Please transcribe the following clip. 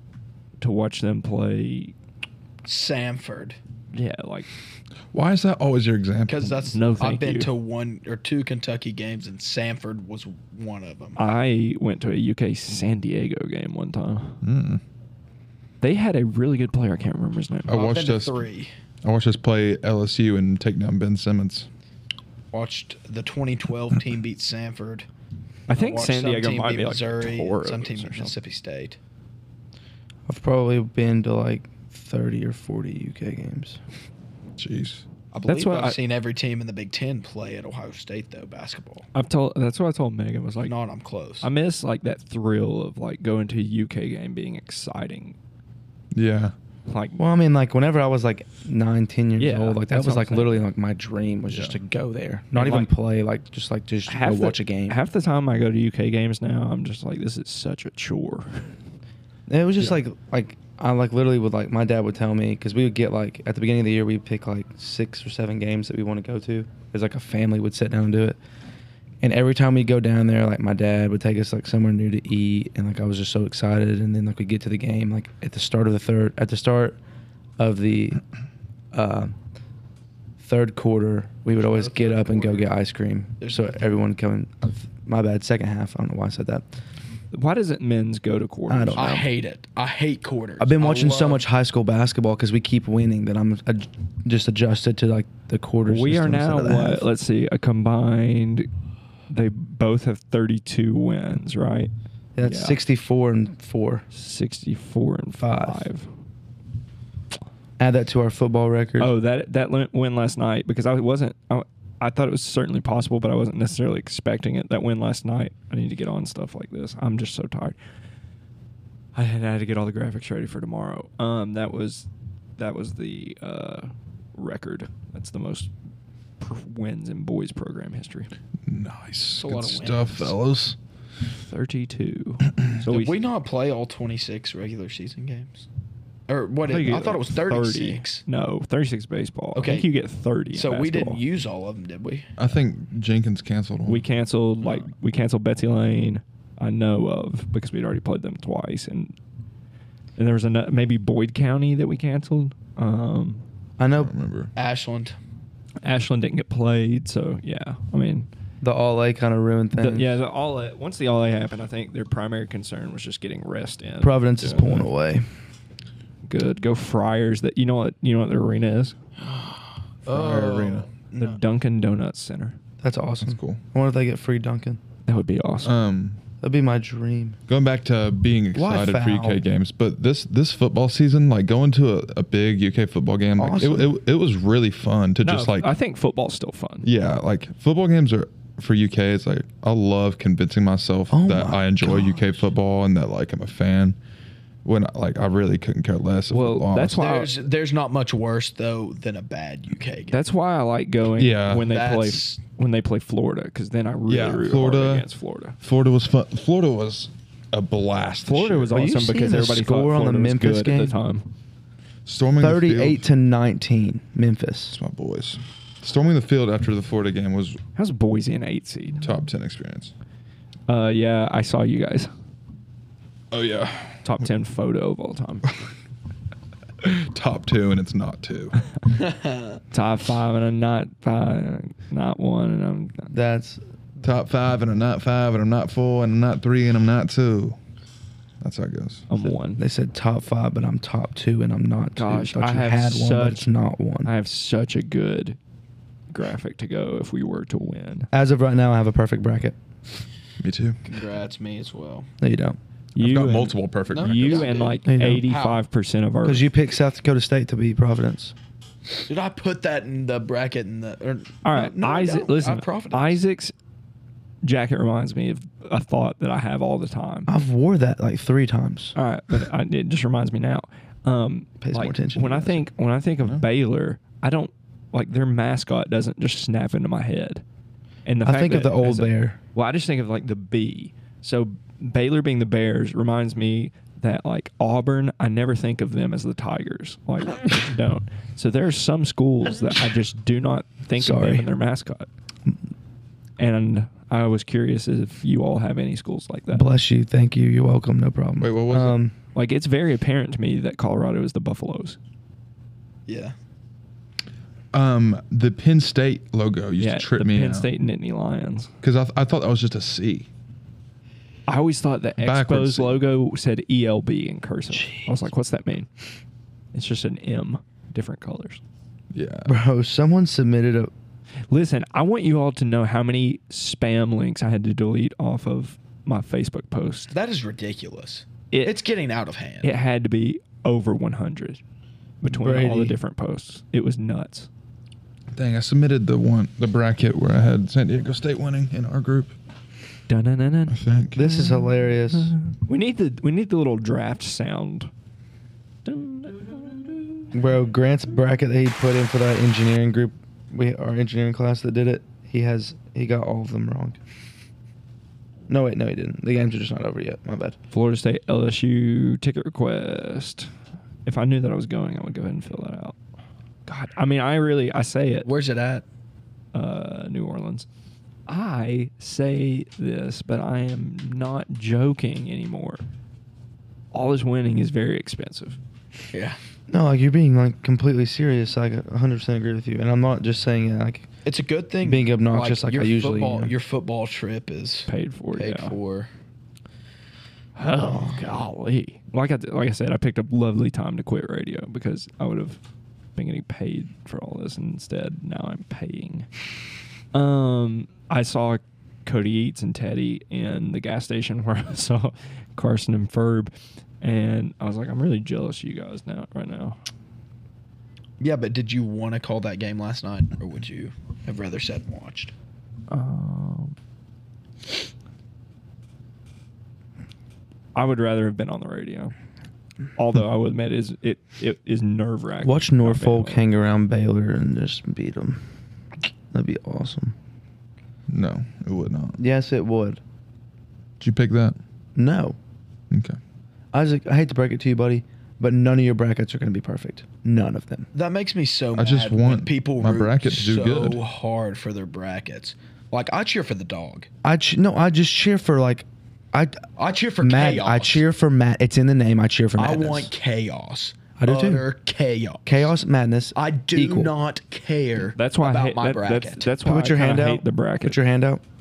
to watch them play. Samford. Yeah, like Why is that always your example? Because that's No, I've thank been you. to one or two Kentucky games, and Samford was one of them. I went to a UK San Diego game one time. Mm. They had a really good player. I can't remember his name. I I've watched been to us. three. I watched us play LSU and take down Ben Simmons. Watched the 2012 team beat Samford. I think watched San some Diego team might beat be like Missouri. Toros some or team beat something. Mississippi State. I've probably been to like 30 or 40 UK games. Jeez. I believe That's what I've I- seen every team in the Big Ten play at Ohio State though basketball. I've told. That's what I told Megan. Was If like, not, I'm close. I miss like that thrill of like going to a UK game being exciting. Yeah. Like Well, I mean, like whenever I was like nine, ten years Yeah, old, like that that's was what I'm like saying. literally like my dream was just to Yeah. go there, not even like, play, like just like just go half the, watch a game. Half the time I go to UK games now, I'm just like, this is such a chore. And it was just Yeah. like like I like literally would like my dad would tell me because we would get like at the beginning of the year we would pick like six or seven games that we want to go to. It's like a family would sit down and do it. And every time we go down there, like my dad would take us like somewhere new to eat, and like I was just so excited. And then like we get to the game, like at the start of the third, at the start of the uh, third quarter, we would always The get third up and go quarter. get ice cream. There's So nothing. everyone coming, my bad, second half. I don't know why I said that. Why doesn't men's go to quarters? I don't know. I hate it. I hate quarters. I've been watching so love- much high school basketball because we keep winning that I'm ad- just adjusted to like the quarters. We are system instead now of the half. what? Let's see, a combined. They both have 32 wins, right? That's Yeah. 64 and four. 64 and Five. five. Add that to our football record. Oh, that that lin- win last night because I wasn't. I, I thought it was certainly possible, but I wasn't necessarily expecting it. That win last night. I need to get on stuff like this. I'm just so tired. I had, I had to get all the graphics ready for tomorrow. Um, that was that was the uh, record. That's the most pr- wins in boys program history. Nice. a Good lot of stuff, wins. fellas. Thirty-two. So Did we not play all 26 regular season games? Or what? you It, get I thought it was 30. 36. No, thirty-six baseball. I Okay. think you get thirty. in So we didn't basketball. use all of them, did we? I think Jenkins canceled one. We canceled like we canceled Betsy Lane. I know of because we'd already played them twice, and and there was another maybe Boyd County that we canceled. Um, I I know. don't remember. Ashland. Ashland didn't get played, so yeah. I mean, the all A kind of ruined The- things. yeah, the all A- once the all A happened, I think their primary concern was just getting rest in. Providence is Doing pulling that. away. Good, go Friars. That you know what you know what their arena is. Oh. Oh. Fire arena. The Dunkin' Donuts Center. That's awesome. That's cool. I wonder if they get free Duncan. That would be awesome. Uh, Um, That'd be my dream. going back to being Why excited for foul? UK games, but this this football season, like going to a, a big UK football game, like Awesome. it, it, it was really fun to No, just like I think football's still fun. yeah, like football games are for UK. It's like I love convincing myself Oh that my I enjoy UK gosh. football and that like I'm a fan. When like I really couldn't care less. if Well, we lost. that's why- There's there's not much worse though than a bad UK game. That's why I like going Yeah. when they play That's- when they play Florida because then I really Yeah, root Florida. hard against Florida. Florida was fun. Florida was a blast. this Florida year. was Are you awesome seeing because the everybody score thought on the Florida was Memphis good game? at the time. storming the field- Thirty-eight to nineteen, Memphis. It's my boys. Storming the field after the Florida game was How's Boise an eight seed? top ten experience. Uh, yeah, I saw you guys. Oh yeah, Top ten photo of all time. top two, and it's not two. Top five and a not five, not one, and I'm That's top five, and I'm not five, and I'm not four, and I'm not three, and I'm not two. That's how it goes. I'm one. they said top five, but I'm top two, and I'm not. two. Gosh, Thought I you have had one, but such- it's not one. I have such a good graphic to go if we were to win. As of right now, I have a perfect bracket. Me too. Congrats, me as well. No, you don't, I've You got and- multiple perfect. No, records. You Yeah, and dude. like Yeah. How? eighty-five percent of our because you picked South Dakota State to beat Providence. Did I put that in the bracket in the? Or, All right, no, I Isaac. don't. I Listen, profited. Isaac's jacket reminds me of a thought that I have all the time. I've wore that like three times. All right, but I, it just reminds me now. Um, Pays like, more attention when to I Isaac. think when I think of Yeah. Baylor. I don't like their mascot doesn't just snap into my head. And the I fact think of that the old as a- bear. well, I just think of like the bee. So Baylor being the Bears reminds me that like Auburn, I never think of them as the Tigers. Like don't. So there are some schools that I just do not think of Sorry. them and their mascot. And I was curious if you all have any schools like that. Bless you, thank you, you're welcome, no problem. Um, Wait, what was it? Like it's very apparent to me that Colorado is the Buffaloes. Yeah. Um, the Penn State logo used yeah, to trip the me Penn out. State Nittany Lions. because I, th- I thought that was just a C. I always thought the Backwards. Expos logo said ELB in cursive. I was like, what's that mean? It's just an M, different colors. Yeah, Bro, someone submitted a. Listen, I want you all to know how many spam links I had to delete off of my Facebook post. That is ridiculous. It- it's getting out of hand. It had to be over 100 between all the Brady. different posts. It was nuts. dang, I submitted the one the bracket where I had San Diego State winning in our group. I Dun-dun-dun-dun. think This is hilarious. We need the we need the little draft sound. Dun, dun, dun, dun. Bro, Grant's bracket that he put in for that engineering group, we our engineering class that did it, he has he got all of them wrong. No wait, no he didn't. The games are just not over yet. My bad. Florida State LSU ticket request. If I knew that I was going, I would go ahead and fill that out. God, I mean, I really, I say it. Where's it at? uh, New Orleans. I say this, but I am not joking anymore. All this winning is very expensive. Yeah. No, like you're being like completely serious. Like 100 percent agree with you, and I'm not just saying it. Like It's a good thing. Being obnoxious like I your usually football, am. Your football trip is paid, Paid for, yeah. for. Oh golly! Like I like I said, I picked a lovely time to quit radio because I would have been getting paid for all this, and instead now I'm paying. Um, I saw Cody Eats and Teddy in the gas station where I saw Carson and Ferb, and I was like, I'm really jealous of you guys now right now. Yeah, but did you want to call that game last night, or would you have rather sat and watched? Um, I would rather have been on the radio. Although I will admit, is it it is nerve wracking. watch Norfolk hang around Baylor and just beat them. That'd be awesome. no, it would not. Yes, it would. Did you pick that? No, Okay. Isaac, I hate to break it to you, buddy, but none of your brackets are going to be perfect. None of them. That makes me so. I just mad when want people my root bracket to do so good. hard for their brackets. Like I cheer for the dog. I ch- no, I just cheer for like, I I cheer for Matt. chaos. I cheer for Matt. It's in the name. I cheer for I madness. want chaos. I do too. utter chaos. Chaos madness. I do equal. not care. That's why about I hate my that, bracket. That's, that's why Put your I hand kinda out. hate the bracket. Put your hand out.